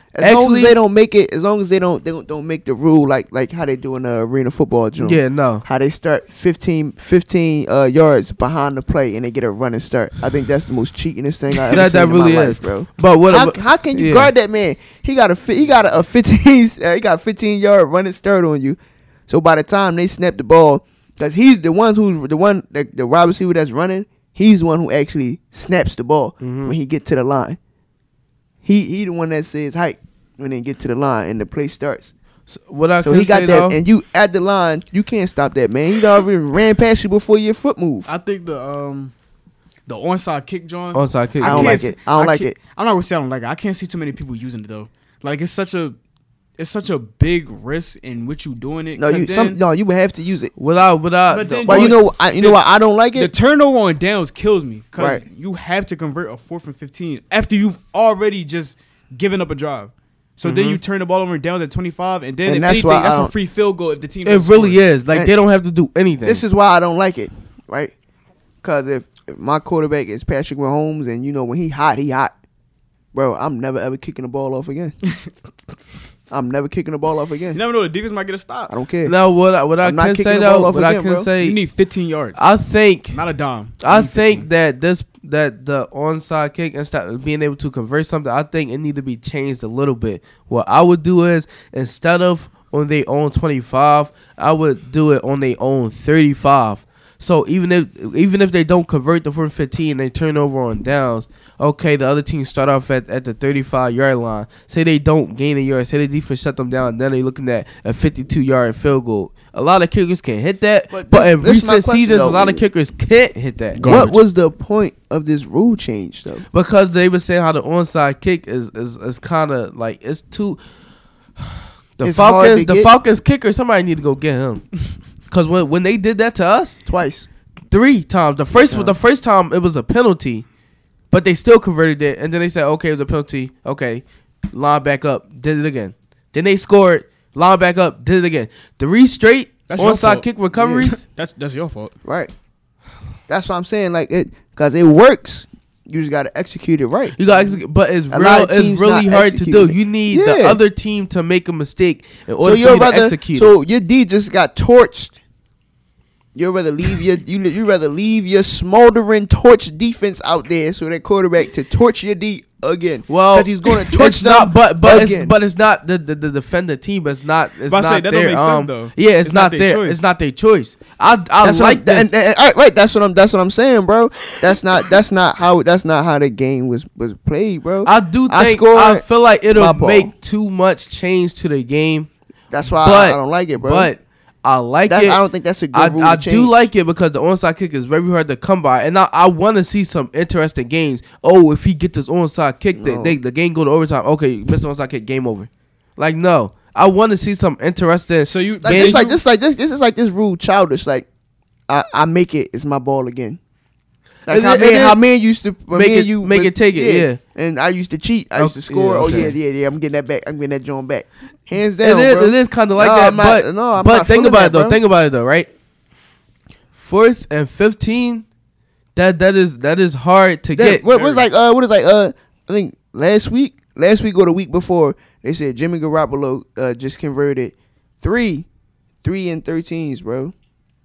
As long actually as they don't make it, as long as they don't they don't, don't make the rule like like how they do in the arena football gym. Yeah, no. How they start 15, 15 uh, yards behind the play and they get a running start. I think that's the most cheatingest thing I ever That- that, that seen really in my is. life, bro. But what How, about how can you yeah. guard that man? He got a fi- he got a, a fifteen uh, he got fifteen yard running start on you. So by the time they snap the ball, because he's the one who's the one that the wide receiver that's running, he's the one who actually snaps the ball Mhm. when he get to the line. He he the one that says hike when they get to the line and the play starts. what I So can he say got that, though? and you at the line, you can't stop that man. He already ran past you before your foot move. I think the um the onside kick, John. Onside kick. I don't can't yeah. like see- it. I don't like can't- it. I'm not gonna say I don't like it. I can't see too many people using it though. Like it's such a it's such a big risk in what you doing it. No, 'cause you then some, no, you would have to use it. Without without But the- then But you know, I, you know The- why I don't like the it. turnover on downs kills me because Right. you have to convert a fourth and fifteen after you've already just given up a drive. So then you turn the ball over and downs at 25, and then Mm-hmm. And if that's anything, why I that's a don't- free field goal if the team. it really is. Like And- they don't have to do anything. This is why I don't like it, right? Because if, if my quarterback is Patrick Mahomes, and you know when he hot, he hot, bro. I'm never ever kicking the ball off again. I'm never kicking the ball off You again. never know the defense might get a I stop. don't care. now what I, what I I'm not can kicking say the ball though. off What I again, can bro. say, You need 15 yards, I think not a dime. You I need think 15. that this that the onside kick instead of being able to convert something, I think it need to be changed a little bit. What I would do is instead of on their own twenty five, I would do it on their own thirty five. So even if even if they don't convert the fourth fifteen, they turn over on downs. Okay, the other team start off at, at the thirty five yard line. Say they don't gain a yard. Say the defense shut them down. Then they looking at a fifty two yard field goal. A lot of kickers can hit that, but, But this- in this is my recent question, seasons, a though. lot of kickers can't hit that. What was the point of this rule change, though? Because they were saying how the onside kick is is, is kind of like it's too. The It's hard Falcons, to the get- Falcons kicker, somebody need to go get him. Cause when when they did that to us Twice. three times, the first Yeah. the first time it was a penalty, but they still converted it, and then they said okay it was a penalty, okay, line back up, did it again. Then they scored, line back up, did it again. Three straight That's your onside fault. kick recoveries. that's that's your fault. Right. That's what I'm saying. Like it, because it works. You just gotta execute it right. You got, execute, but it's Mm-hmm. A real. lot of It's teams really not hard to do. executing it. You need the Yeah. other team to make a mistake in So order for your you to rather, execute. it. so your D just got torched. You rather leave your you you rather leave your smoldering torch defense out there so that quarterback to torch your D again. Well, because he's going to it's torch them. not, but but it's, again. but it's not the, the the defender team. It's not. It's But not I say that don't their, make sense, um, though. Yeah, it's, It's not not, their their. choice. It's not their choice. I I that's like what I'm, this. and- and- all right, right, that's what I'm that's what I'm saying, bro. That's not that's not how that's not how the game was was played, bro. I do I think. scored I, feel like my it'll ball. make too much change to the game, that's why I- but- I, don't like it, bro. but I like that's, it. I don't think that's a good I, rule I to change. do like it because the onside kick is very hard to come by, and I, I want to see some interesting games. Oh, if he get this onside kick, the- No. they, the game go to overtime. Okay, you missed the onside kick, game over. Like no, I want to see some interesting. So you like Yeah, this, you- like this, like this. This is like this rule childish. Like I, I make it. It's my ball again. Like And how then- and man, how then- man used to when Make me and it- you make was- it take it, yeah. And I used to cheat. I used to Okay, score. yeah, Oh yeah, okay. yeah, yeah. I'm getting that back. I'm getting that joint back. Hands down, it is, bro. it is kind of like No, that, I'm not- but no, I'm but not think feeling about that, it though. bro. Think about it though, right? Fourth and fifteen, that that is that is hard to That- get. what was like? Uh, what is like? Uh, I think last week last week or the week before, they said Jimmy Garoppolo uh, just converted three, three and thirteens, bro.